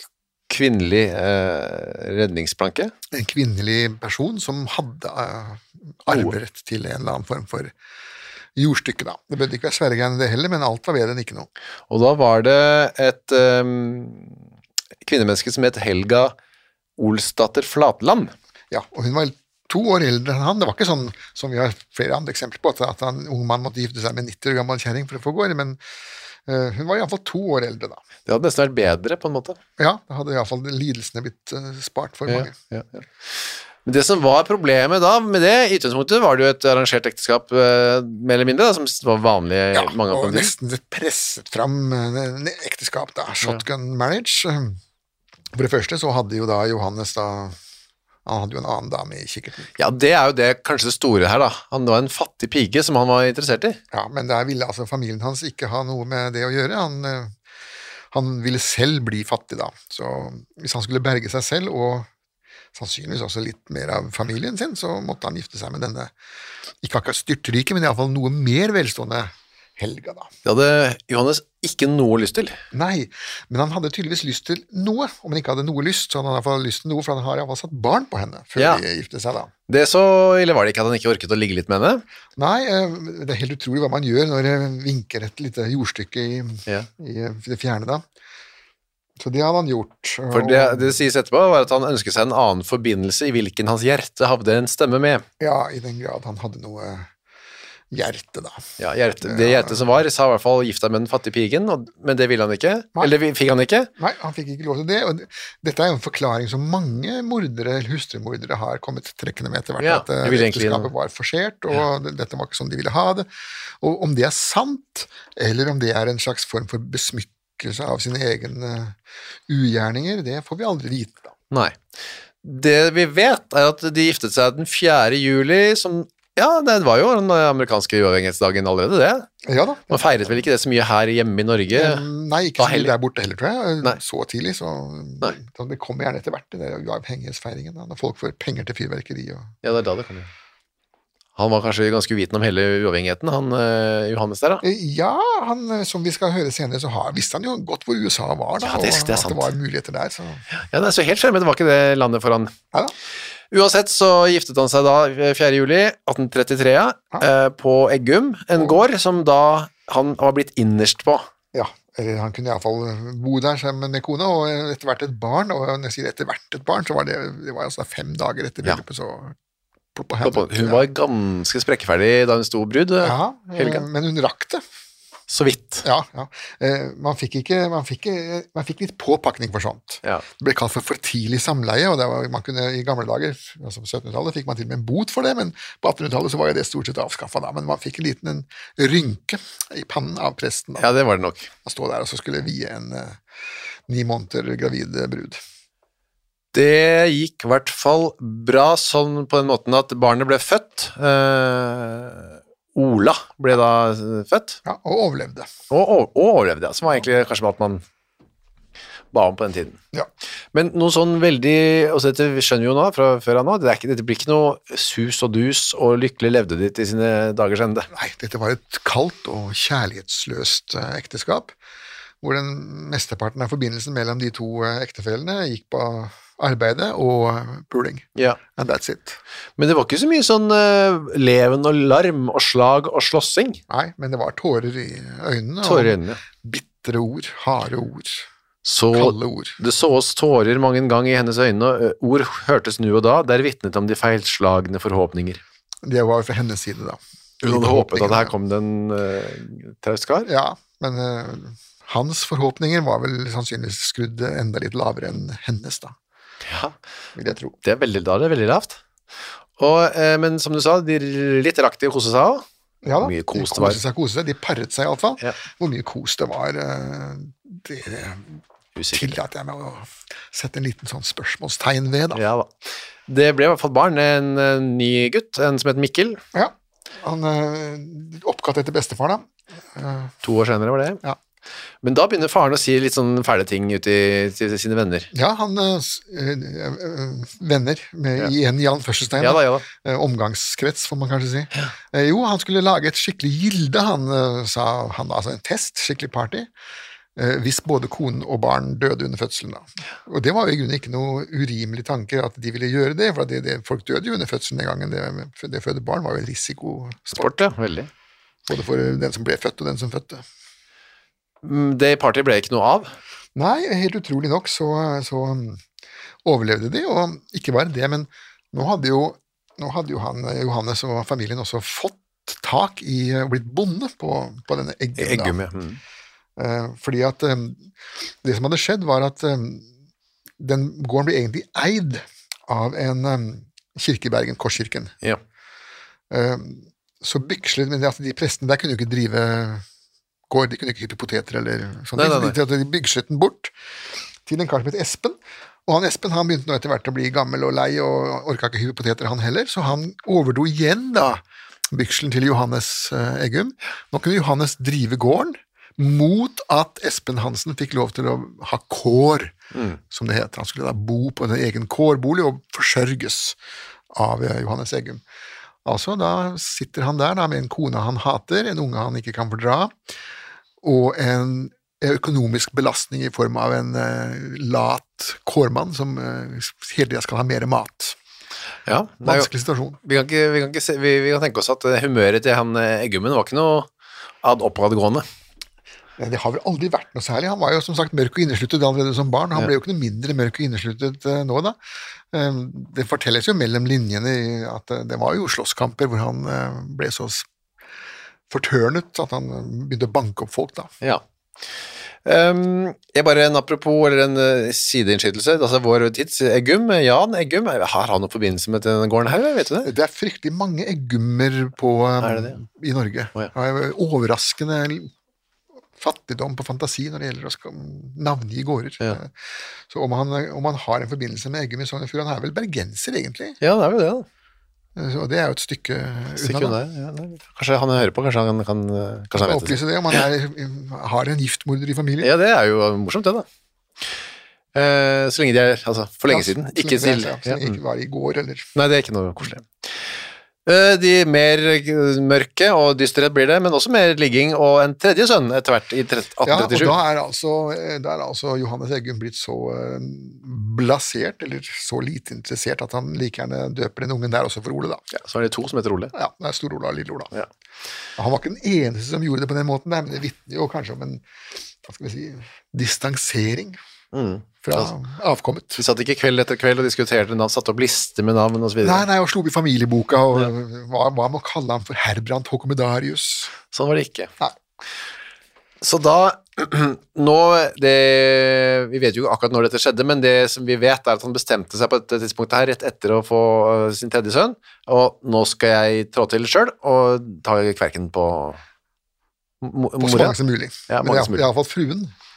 kvinnelig eh, redningsplanke. En kvinnelig person som hadde eh, arverett til en eller annen form for jordstykke, da. Det burde ikke være svære greiene det heller, men alt var bedre enn ikke noe. Og da var det et ehm, kvinnemenneske som het Helga Olsdatter Flatland. Ja, og hun var to år eldre enn han. Det var ikke sånn som vi har flere andre eksempler på, at- at en ung mann måtte gifte seg med en 90 år gammel kjerring for å få gård, men eh, hun var iallfall to år eldre da. Det hadde nesten vært bedre, på en måte. Ja, da hadde iallfall lidelsene blitt eh, spart for mange. Ja, ja. Men det som var problemet da med det, i utgangspunktet var det jo et arrangert ekteskap, eh, mer eller mindre, da, som s- var vanlig i Ja, mange av og kontinentene. nesten presset fram eh, en ekteskap, da. Shotgun marriage. For det første så hadde jo da Johannes da Han hadde jo en annen dame i kikkerten. Ja, det er jo det kanskje det store her, da. Han var en fattig pike som han var interessert i. Ja, men der ville altså familien hans ikke ha noe med det å gjøre. Han, eh, han ville selv bli fattig, da. Så hvis han skulle berge seg selv, og sannsynligvis også litt mer av familien sin, så måtte han gifte seg med denne ikke akkurat styrtrike, men iallfall noe mer velstående Helga, da. Det hadde Johannes ikke noe lyst til. Nei, men han hadde tydeligvis lyst til noe. Om han ikke hadde noe lyst, så hadde han iallfall lyst til noe, for han har iallfall satt barn på henne før Ja. de gifte seg, da. Det så ille var det ikke at han ikke orket å ligge litt med henne. Nei, eh, det er helt utrolig hva man gjør når det vinker et lite jordstykke i, Ja. i det fjerne, da. Så det hadde han gjort. For det, det sies etterpå var at han ønsket seg en annen forbindelse i hvilken hans hjerte hadde en stemme med. Ja, i den grad han hadde noe hjerte, da. Ja, hjerte, Det hjertet som var, sa i hvert fall 'gift deg med den fattige piken', og, men det ville han ikke. Nei. Eller det fikk han ikke. Nei, han fikk ikke lov til det. Og det- dette er jo en forklaring som mange mordere, eller hustrumordere, har kommet trekkende med etter hvert. Ja, at eh, de ville egentlig- ekteskapet var forsert, og det- dette var ikke sånn de ville ha det. Og om det er sant, eller om det er en slags form for besmykkelse av sine egne eh, ugjerninger, det får vi aldri vite, da. Nei. Det vi vet, er at de giftet seg den 4. juli, som Ja, det var jo den amerikanske uavhengighetsdagen allerede, det. Ja da. Man feiret vel ikke det så mye her hjemme i Norge. Um, Nei, ikke Da så mye heller. der borte heller, tror jeg. Nei. Så tidlig, så Nei. så Det kommer gjerne etter hvert, det der uavhengighetsfeiringen. da, Når folk får penger til fyrverkeri og Ja, det er da det kommer. Han var kanskje ganske uvitende om hele uavhengigheten, han eh, Johannes der, da. Eh, Ja, han, eh, som vi skal høre senere, så har, visste han jo godt hvor USA var, da, Ja, det- og det er at sant. det var muligheter der. Så. Ja, det er så helt skjermet, det var ikke det landet for han. Nei da. Uansett så giftet han seg da 4. juli 1833 ja, eh, på Eggum, en gård som da han var blitt innerst på. Ja, eller han kunne iallfall eh, bo der sammen med kona, og eh, etter hvert et barn. Og eh, når jeg sier etter hvert et barn, så var det, det var altså fem dager etter Ja. bryllupet, så ploppa Hun var ganske sprekkeferdig da hun sto brud, eh, ja, eh, Helga. men hun rakk det. så vidt. Ja, ja. Eh, Man fikk, ikke, man fikk, eh, man fikk litt påpakning for sånt. Ja. Det ble kalt for for tidlig samleie, og det var, man kunne, i gamle dager, altså på 1700-tallet, fikk man til og med en bot for det, men på 1800-tallet så var jo det stort sett avskaffa da. Men man fikk en liten en rynke i pannen av presten da. ja, det var det nok. Han stod der og så skulle vie en eh, ni måneder gravid brud. Det gikk i hvert fall bra sånn på den måten at barnet ble født. Eh, Ola ble da eh, født, Ja, og overlevde. og, og, og overlevde, ja, som var egentlig kanskje alt man ba om på den tiden. Ja. Men noe sånn veldig, og så dette skjønner vi jo nå fra før av nå, det er ikke, dette blir ikke noe sus og dus og lykkelig levde ditt i sine dagers ende. Nei, dette var et kaldt og kjærlighetsløst eh, ekteskap. hvor den mesteparten av forbindelsen mellom de to eh, ektefellene gikk på arbeidet og eh, puling. Ja. And that's it. Men det var ikke så mye sånn eh, leven og larm og slag og slåssing. Nei, men det var tårer i øynene. Tårer i øynene. Og bitre ord, harde ord, Så kalde ord. det så oss tårer mange en gang i hennes øyne, og ø, ord hørtes nu og da, der vitnet om de feilslagne forhåpninger. Det var fra hennes side, da. Hun hadde håpet at her Forhåpningene. kom det en uh, traust kar. Ja, men eh, hans forhåpninger var vel sannsynligvis skrudd enda litt lavere enn hennes, da, Ja. vil jeg tro. Det er veldig, da er det veldig lavt. Og, eh, men som du sa, de litt rakk til å kose seg òg. Ja da, Hvor mye kos de det var. koste seg, koste seg. De paret seg iallfall. Ja. Hvor mye kos det var, eh, det tillater jeg meg å sette en liten sånn spørsmålstegn ved, da. Ja da. Det ble i hvert fall barn, en, eh, ny gutt, en som het Mikkel. Ja. Han eh, oppkalt etter bestefar, da. To år senere var det. Ja. Men da begynner faren å si litt sånn fæle ting ut i, til sine venner. Ja, han eh, s- eh, eh, Venner, med, Ja. igjen i anførselstegn. Ja da, ja da. Eh, omgangskrets, får man kanskje si. Eh, jo, han skulle lage et skikkelig gilde, han eh, sa han, altså en test, skikkelig party. eh, Hvis både konen og barn døde under fødselen. Da. Og det var jo i grunnen ikke noe urimelig tanke at de ville gjøre det, for at det, det, folk døde jo under fødselen den gangen. Det, det å føde barn var jo en risikosport, Sport, ja. Veldig. både for den som ble født og den som fødte. Mm, Det partyet ble ikke noe av. Nei, helt utrolig nok så, så um, overlevde de, og ikke bare det, men nå hadde jo, nå hadde jo han, eh, Johannes og familien også fått tak i eh, og blitt bonde på, på denne I eggummen. da. Eggum, ja. Mm. Eh, Fordi at eh, det som hadde skjedd, var at eh, den gården ble egentlig eid av en eh, kirke i Bergen, Korskirken. ja. Eh, Så bykslet men det at de prestene der kunne jo ikke drive gård, de kunne ikke hyppe poteter eller sånne Nei, nei, ting. så de- De bykslet den bort til en kar som het Espen. Og han Espen han begynte nå etter hvert å bli gammel og lei og orka ikke hyppe poteter, han heller, så han overdro igjen da bykselen til Johannes eh, Eggum. Nå kunne Johannes drive gården. Mot at Espen Hansen fikk lov til å ha kår, Mm. som det heter. Han skulle da bo på en egen kårbolig og forsørges av eh, Johannes Eggum. Altså, da sitter han der da, med en kone han hater, en unge han ikke kan fordra, og en økonomisk belastning i form av en eh, lat kårmann som eh, hele tida skal ha mer mat. ja. det er jo- Vanskelig situasjon. Vi kan, ikke, vi, kan ikke se, vi, vi kan tenke oss at eh, humøret til han eh, Eggummen var ikke noe ad oppadgående. Ja, Det har vel aldri vært noe særlig. Han var jo som sagt mørk og innesluttet allerede som barn. Han ble jo ikke noe mindre mørk og innesluttet eh, nå, da. Eh, Det fortelles jo mellom linjene i at eh, det var jo slåsskamper hvor han eh, ble så s- fortørnet at han eh, begynte å banke opp folk, da. Ja. Um, jeg bare en apropos, eller en eh, sideinnskytelse, altså vår tids Eggum, eh, Jan Eggum, eh, har han noen forbindelse med denne gården her, vet du det? Det er fryktelig mange eggummer på, um, Er det det? i Norge. Å, ja. Det er Overraskende l- fattigdom på fantasi når det gjelder å skal navngi gårder. Ja. Så om han, om han har en forbindelse med Eggum i Sogn og Fjordane, han er vel bergenser, egentlig. Ja, det er vel det, da. Og det er jo et stykke Stikk unna. da. unna. Ja, det er- kanskje han hører på, kanskje han kan eh, Kanskje han vet det. Opplyse det om han er, har en giftmorder i familien. Ja, det er jo morsomt, det, da. Eh, så lenge de er Altså, for lenge siden. Ikke så, til ja, ja, så mm. lenge det ikke var i går, eller Nei, det er ikke noe koselig. Eh, De mer eh, mørke og dystre blir det, men også mer ligging og en tredje sønn etter hvert i tret- Ja, og 1837. da er altså, da er altså Johannes Eggum blitt så eh, blasert, eller så lite interessert, at han like gjerne døper den ungen der også for Ole, da. Ja, så er det to som heter Ole. Ja, det er Stor-Ola og Lille-Ola. Ja. Han var ikke den eneste som gjorde det på den måten, der, men det vitner jo kanskje om en hva skal vi si, distansering Mm. fra Altså. avkommet. Vi satt ikke kveld etter kveld og diskuterte navn, satte opp lister med navn osv. Nei, nei, og slo opp i familieboka, og hva, hva med å kalle ham for Herbrandt Hokomedarius? Sånn var det ikke. Nei. Så da Nå det, Vi vet jo ikke akkurat når dette skjedde, men det som vi vet, er at han bestemte seg på dette tidspunktet her rett etter å få øh, sin tredje sønn, og nå skal jeg trå til sjøl og ta kverken på mo- På så mora. mange som mulig. Ja, mange men det som er mulig. iallfall fruen.